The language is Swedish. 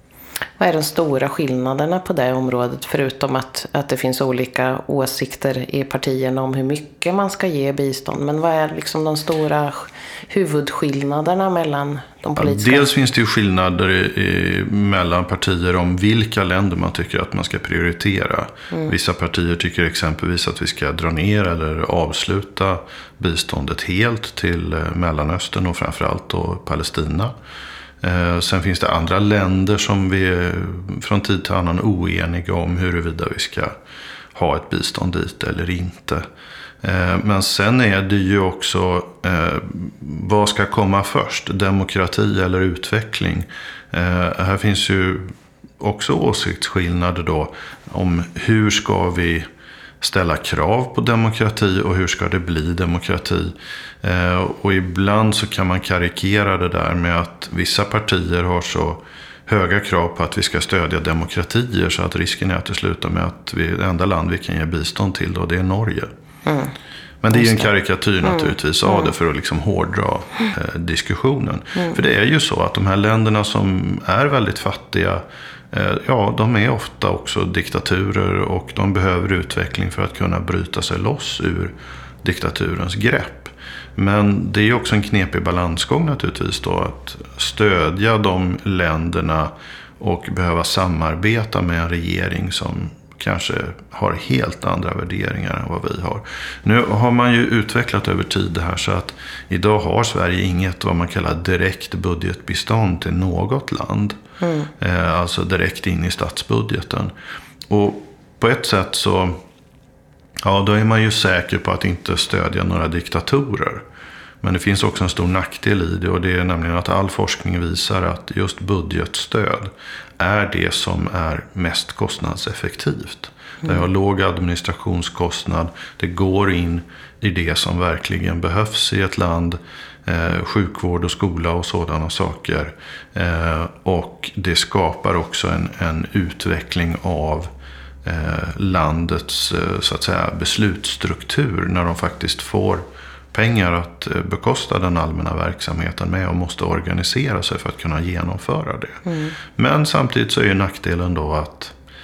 Vad är de stora skillnaderna på det området? Förutom att, att det finns olika åsikter i partierna om hur mycket man ska ge bistånd. Men vad är liksom de stora huvudskillnaderna mellan de politiska? Ja, dels finns det ju skillnader i, i, mellan partier om vilka länder man tycker att man ska prioritera. Mm. Vissa partier tycker exempelvis att vi ska dra ner eller avsluta biståndet helt till eh, Mellanöstern och framförallt då Palestina. Eh, sen finns det andra länder som vi är från tid till annan oeniga om huruvida vi ska ha ett bistånd dit eller inte. Eh, men sen är det ju också, vad ska komma först? Demokrati eller utveckling? Här finns ju också åsiktsskillnader då om hur ska vi ställa krav på demokrati och hur ska det bli demokrati. Eh, och ibland så kan man karikera det där med att vissa partier har så höga krav på att vi ska stödja demokratier så att risken är att det slutar med att vi det enda land vi kan ge bistånd till då det är Norge. Mm. Men det är ju en karikatyr mm. naturligtvis av mm. det för att liksom hårdra eh, diskussionen. Mm. För det är ju så att de här länderna som är väldigt fattiga Eh, ja, de är ofta också diktaturer och de behöver utveckling för att kunna bryta sig loss ur diktaturens grepp. Men det är också en knepig balansgång naturligtvis då att stödja de länderna och behöva samarbeta med en regering som kanske har helt andra värderingar än vad vi har. Nu har man ju utvecklat över tid det här så att idag har Sverige inget vad man kallar direkt budgetbistånd till något land. Mm. Eh, alltså direkt in i statsbudgeten. Och på ett sätt så ja, då är man ju säker på att inte stödja några diktatorer. Men det finns också en stor nackdel i det och det är nämligen att all forskning visar att just budgetstöd är det som är mest kostnadseffektivt. Mm. Det har låg administrationskostnad, det går in i det som verkligen behövs i ett land. Eh, sjukvård och skola och sådana saker. Eh, och det skapar också en, en utveckling av eh, landets eh, så att säga, beslutsstruktur när de faktiskt får pengar att eh, bekosta den allmänna verksamheten med och måste organisera sig för att kunna genomföra det. Mm. Men samtidigt så är ju nackdelen då att,